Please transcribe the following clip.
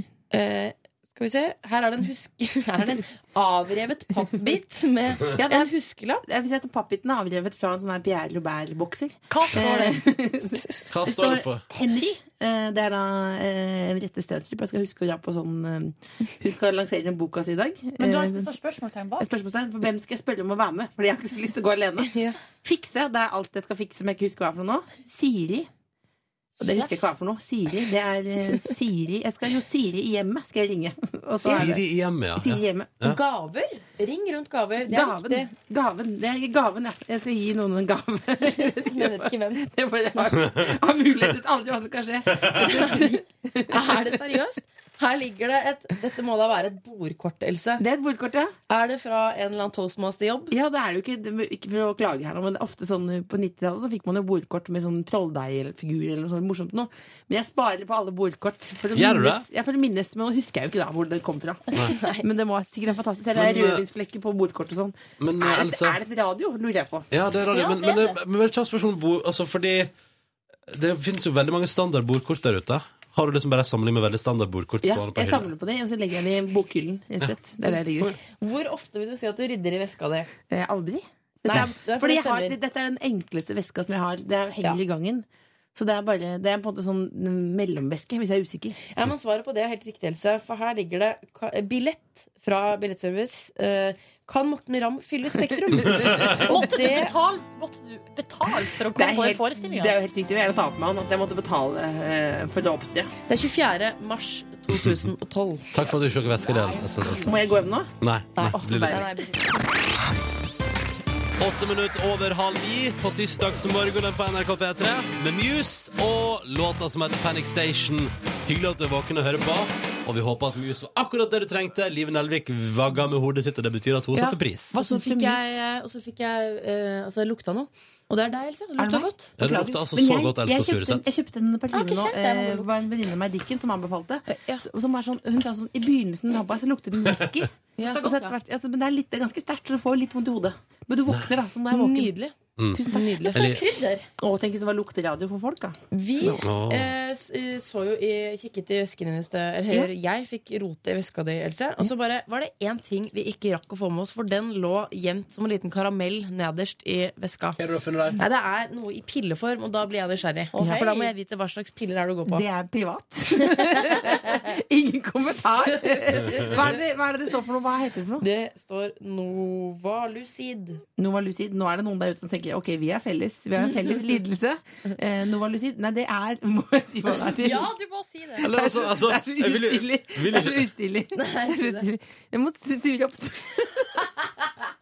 Eh, skal vi se. Her er det en, husk her er det en avrevet pappbit med Ja, det er- en huskelapp. Jeg vil si at Pappbiten er avrevet fra en sånn her Pierre Loubert-bokser. Hva står det? Hva Det står det på? Henry. Eh, Det er da eh, Rette Stenstrup. Jeg skal huske å dra på sånn eh, Hun skal lansere en boka si i dag. Men du har liksom Eh, det står spørsmålstegn bak. Et spørsmålstegn, for Hvem skal jeg spørre om å være med? Fordi jeg har ikke så lyst til å gå alene. Ja. Fikse, det er alt jeg skal fikse som jeg ikke husker hva er for noe. Siri. Og det husker jeg ikke hva er for noe. Siri. Det er eh, Siri. Jeg skal jo Siri i hjemmet, skal jeg ringe. Og så er det- Siri i hjemmet, ja. Siri i hjemmet. Ja. Eh, Gaver? Ring rundt gaver. Det er Gaven. viktig. Gaven. Det er gaven, ja. Jeg skal gi noen en gave. Jeg vet ikke hvem. Det får jeg ha- ha mulighet til aldri hva som kan skje. Er det seriøst? Her ligger det et Dette må da være et bordkort, Else. Det er et bordkort, ja. Er det fra en eller annen toastmasterjobb? Ja, det er jo ikke, det- ikke for å klage her nå, men det er ofte sånn uh, på 90-tallet så fikk man jo bordkort med sånn trolldeigfigur eller noe sånt morsomt noe. Men jeg sparer på alle bordkort. For å Gjør du minnes, det? Ja, for å minnes, men nå husker jeg jo ikke da hvor det kom fra. Men det må være sikkert en fantastisk Det Men, er uh, rødvinsflekker på bordkort og sånn. Men, eh, er, det, Else- er det et radio, lurer jeg på. Ja, det er radio, Ja, men, det er men, men, men kjapt spørsmål om bord, altså, fordi det finnes jo veldig mange standard bordkort der ute. Har du liksom bare samling med veldig standard bordkort Ja, stående på jeg hylla? samler på det, og så legger jeg det i bokhyllen. Rett og slett. Det er der det ligger. Hvor ofte vil du si at du rydder i veska di? Eh, aldri. Nei, Dette er, det er for fordi det jeg har, stemmer. dette er den enkleste veska som jeg har. Det er, henger i gangen. Så det er bare Det er på en måte sånn mm, mellomveske, hvis jeg er usikker. Ja, men Svaret på det er helt riktig, Else. For her ligger det ka- eh, billett fra Billettservice. Eh, Kan Morten Ramm fylle Spektrum? Og Måtte du det- betale, måtte du betale for å Det er, komme på en helt, forestilling? det er jo helt riktig. Jeg vil gjerne ta opp med han at jeg måtte betale eh, for det opptre. Det er 24. mars 2012. Takk for at du ikke tok veska di. Else. Må jeg gå hjem nå? altså. Nei. nei, blir litt- Nei, nei, Åtte minutter over halv ni på tirsdagsmorgenen på NRK P3 med Muse og låta som heter Panic Station. Hyggelig at du er våken og hører på. Og vi håper at Muse var akkurat det du trengte. Liv Nelvik vagga med hodet sitt, og det betyr at hun Ja. satte pris. Og så fikk jeg, og så fikk jeg eh, Altså, jeg lukta noe. Og det er deg, Else. Det lukta godt. Ja, det lukta altså så godt elsk og jeg kjøpte, suresett. jeg kjøpte en Jeg har ikke parfyme nå. kjent det, eh, men det Det var en venninne av meg, Dikken, som anbefalte. Eh. Så- Som er sånn, hun sa sånn I begynnelsen av dabba, så lukter den whisky. Ja. Og så etter hvert- altså, men det er, litt, det er ganske sterkt, så du får jo litt vondt i hodet. Men du våkner, da. Så nå er jeg våken. Nydelig. Mm. Tusen takk. Nydelig. Eller- Krydder. Å, tenk hvis det var lukteradio for folk, da. Vi Åh. eh, s- eh, så jo i, kikket i vesken din i sted. Eller, hører, Jeg fikk rote i veska di, Else. Og så bare var det én ting vi ikke rakk å få med oss, for den lå gjemt som en liten karamell nederst i veska. Nei, det er noe i pilleform, og da blir jeg nysgjerrig. hei. For da må jeg vite hva slags piller er det du går på. Det er privat. Ingen kommentar. Hva er, det, hva er det det står for noe? Hva heter det for noe? Det står Novalucid. Novalucid. Nå er det noen der ute som tenker ok, vi er felles. Vi har en felles lidelse. Eh, Novalucid Nei, det er Må jeg si hva det er til? Ja, du må si det. Eller, altså, altså, det er så jeg vil- ustilig. vil Det er så ikke- ustilig. Det er så ustilig. Jeg må sure opp.